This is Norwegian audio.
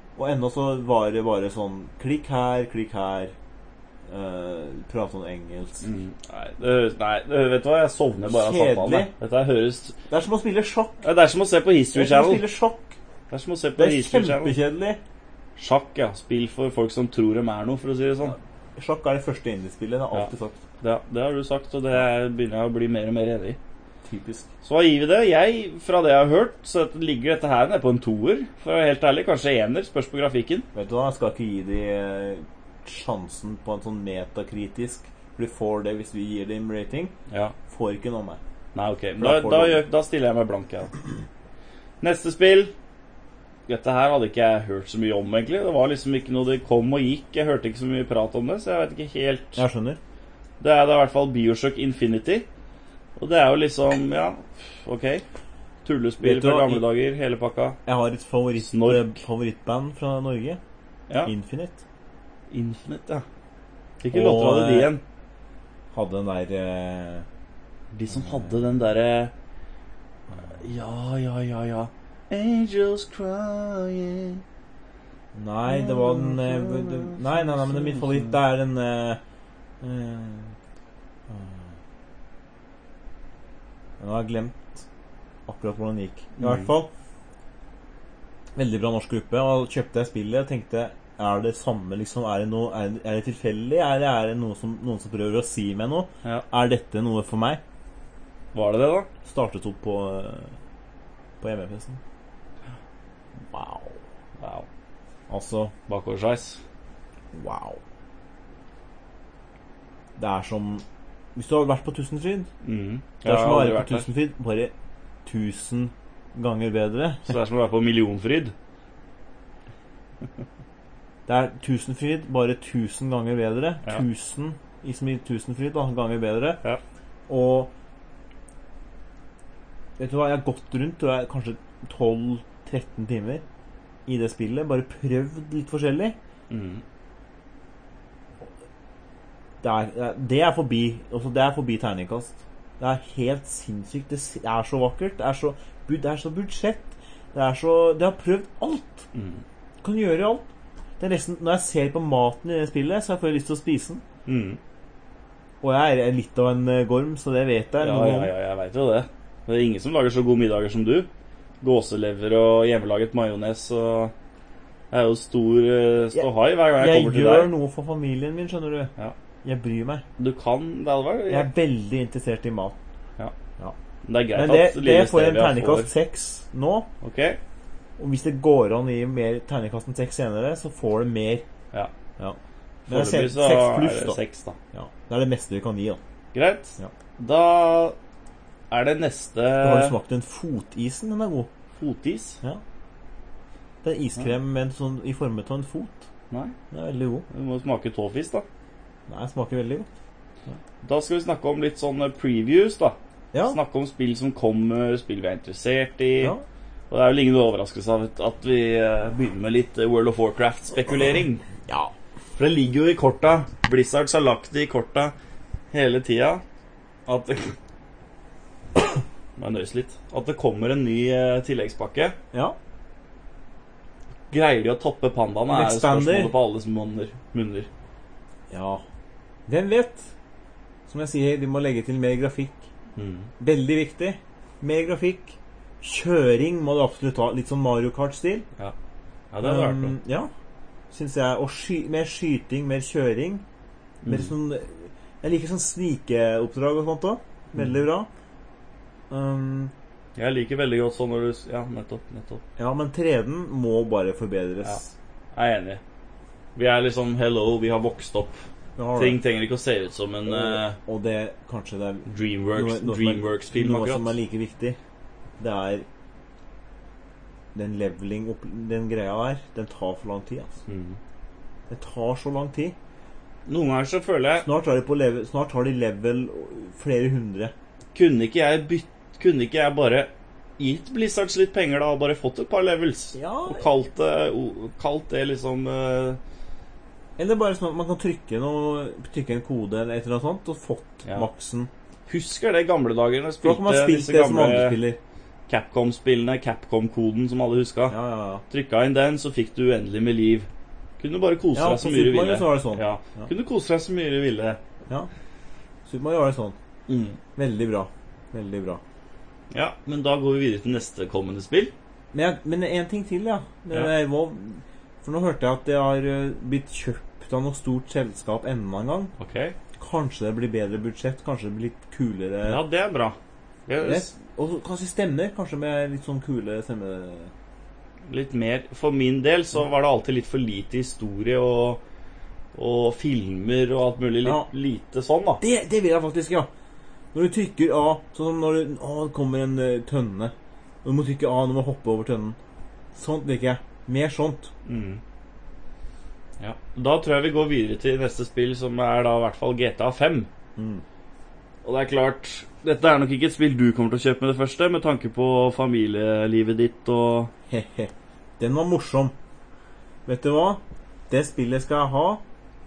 Og ennå så var det bare sånn Klikk her, klikk her. Eh, prate sånn engelsk. Mm. Nei, det høres, nei, det, vet du hva, jeg sovner bare av Kjedelig. samtalen. jeg. Dette her høres Det er som å spille sjakk. Ja, Det er som å se på Det History er som å Channel. spille sjakk. Det er som å se på Det er History Channel. kjempekjedelig. Sjakk, ja. Spill for folk som tror de er noe, for å si det sånn. Sjakk er det første indiespillet. Det har jeg alltid sagt. Det, det har du sagt, og det er- begynner jeg å bli mer og mer enig i. Typisk. Så hva gir vi det? Jeg, fra det jeg har hørt, så ligger dette her nede på en toer. For å være helt ærlig, kanskje ener. Spørs på grafikken. Vet du hva, jeg skal ikke gi de eh, sjansen på en sånn metakritisk. For de får det hvis vi gir dem rating. Ja. Får ikke noe meg. Nei, ok. Men For da da, får da, du- gjør, da stiller jeg meg blank, jeg. Ja. Neste spill Dette her hadde ikke jeg hørt så mye om, egentlig. Det var liksom ikke noe det kom og gikk. Jeg hørte ikke så mye prat om det, så jeg vet ikke helt Jeg skjønner. Det er da i hvert fall Bioshock Infinity. Og det er jo liksom Ja, ok. Tullespill Vet du fra hva, gamle i- dager, hele pakka. Jeg har et favoritt, eh, Snork. favorittband fra Norge. Ja. Infinite. Infinite, ja. Hvilke Og, låter hadde de eh, igjen? hadde den der eh, De som hadde den derre eh, Ja, ja, ja, ja. Angels crying Nei, det var den eh, v- det, Nei, nei, nei, men det er min favoritt. Det er den eh, eh, Nå har jeg glemt akkurat hvordan den gikk. I hvert Mm. fall Veldig bra norsk gruppe. Og da kjøpte jeg spillet og tenkte Er det samme, liksom? Er det, noe, er det, er det tilfeldig? Er det, er det noe som, noen som prøver å si meg noe? Ja. Er dette noe for meg? Var det det, da? Startet opp på eh, På E hjemmefesten. Wow. Wow. Altså Bakoversveis. Wow. Det er som Hvis du har vært på Tusenfryd Mm. Det er som å har aldri være vært på der. Tusenfryd, bare 1000 ganger bedre. Så det er som å være på Millionfryd. Det er Tusenfryd, bare 1000 ganger bedre. Ja. 1000 i som i Tusenfryd, da, ganger bedre. Ja. Og Vet du hva, jeg har gått rundt tror jeg, kanskje 12-13 timer i det spillet. Bare prøvd litt forskjellig. Mm. det er, det er forbi altså Det er forbi terningkast. Det er helt sinnssykt. Det s- er så vakkert. Det er så, bu- det er så budsjett. Det er så Det har prøvd alt. Mm. Kan gjøre alt. Det er nesten, når jeg ser på maten i det spillet, så får jeg lyst til å spise den. Mm. Og jeg er litt av en eh, gorm, så det vet jeg. Ja, noe ja, om. ja, jeg veit jo det. Det er ingen som lager så gode middager som du. Gåselever og hjemmelaget majones og Jeg er jo stor eh, ståhai hver gang jeg Jeg kommer til gjør deg. noe for familien min, skjønner du. Ja. Jeg bryr meg. Du kan det hadde vært Jeg er veldig interessert i mat. Men Det er greit Men det, at det lille får en Stevia terningkast seks nå. får Ok, Og hvis det går an å gi mer terningkasten seks senere, så får det mer. Ja. ja. Men jeg Foreløpig ser så seks er pluss, det da. seks, da. Ja, Det er det meste vi kan gi. da Greit. Ja. Da er det neste Du har jo smakt den fotisen. Den er god. fotis. Det er iskrem med en sånn, i formet av en fot. Nei, Den er veldig god. vi må smake tåfis, da. Nei, den smaker veldig godt. Da skal vi snakke om litt sånne previews, da. Ja. Snakke om spill som kommer, spill vi er interessert i. ja. Og det er vel ingen overraskelse av at- at vi eh, begynner med litt eh, World of Warcraft-spekulering. ja. For det ligger jo i korta. Blizzards har lagt det i korta hele tida. At det Må jeg nøyes litt. At det kommer en ny eh, tilleggspakke. ja. Greier de å toppe pandaene, er jo Expander. spørsmålet på alles munner. munner. Ja. Hvem vet? Som jeg sier, de må legge til mer grafikk. Mm. Veldig viktig. Mer grafikk. Kjøring må du absolutt ha. Litt sånn Mario Kart-stil. Ja, det hadde vært noe. Um, ja, syns jeg. Og sky mer skyting, mer kjøring. Mer Mm. sånn, jeg liker sånn snikeoppdrag og sånt òg. Mm. Veldig bra. Um, Jeg liker veldig godt sånn når du s- Ja, nettopp. nettopp. ja, men 3D-en må bare forbedres. Jeg er enig. Vi er liksom Hello, vi har vokst opp. Det har Ting trenger ikke å se ut som en det. eh, Og, og det kanskje det er Dreamworks- noe- noe som er- Dreamworks-film, Noe som er akkurat. like viktig, det er den leveling opp, Den greia her, den tar for lang tid, altså. Mm. Det tar så lang tid. Noen ganger så føler jeg Snart har de, på level, snart har de level flere hundre. Kunne ikke jeg bytt Kunne ikke jeg bare gitt Blizzards litt penger da og bare fått et par levels? Ja, Og kalt det, o- kalt det liksom eh, Eller bare sånn at man kan trykke, noe, trykke en kode eller et eller annet sånt, og fått Ja. maksen. Husker det i gamle dager når jeg For da kan man spilte spille disse det som andre gamle spiller. Capcom-spillene, Capcom-koden som alle huska? Ja, ja, ja. Trykka inn den, så fikk du uendelig med liv. Kunne bare kose ja på deg så mye Super du Mario ville. så var det sånn. Ja. Ja. Kunne kose deg så mye du ville. Ja. Super Mario var det sånn. Veldig bra. Veldig bra. Ja, men da går vi videre til neste kommende spill. Men, jeg, men en ting til, ja. Med Ja. det der WoW. For nå hørte jeg at det har eh, blitt kjøpt av noe stort selskap enda en gang. Ok Kanskje det blir bedre budsjett, kanskje det blir litt kulere Ja, det er bra. Det- Yes. Og så kanskje stemmer. Kanskje med litt sånn kule stemme... Litt mer For min del så var det alltid litt for lite historie og, og filmer og alt mulig. Litt, Ja. Lite sånn, da. Det, det vil jeg faktisk, ja. Når du trykker A, sånn som når du, å, det kommer en eh, tønne. Og du må trykke A når du må hoppe over tønnen. Sånt liker jeg. Mer sånt. Mm. Ja. Da tror jeg vi går videre til neste spill, som er da i hvert fall GTA 5. Mm. Og det er klart Dette er nok ikke et spill du kommer til å kjøpe med det første, med tanke på familielivet ditt og Hehe. Den var morsom. Vet du hva? Det spillet skal jeg ha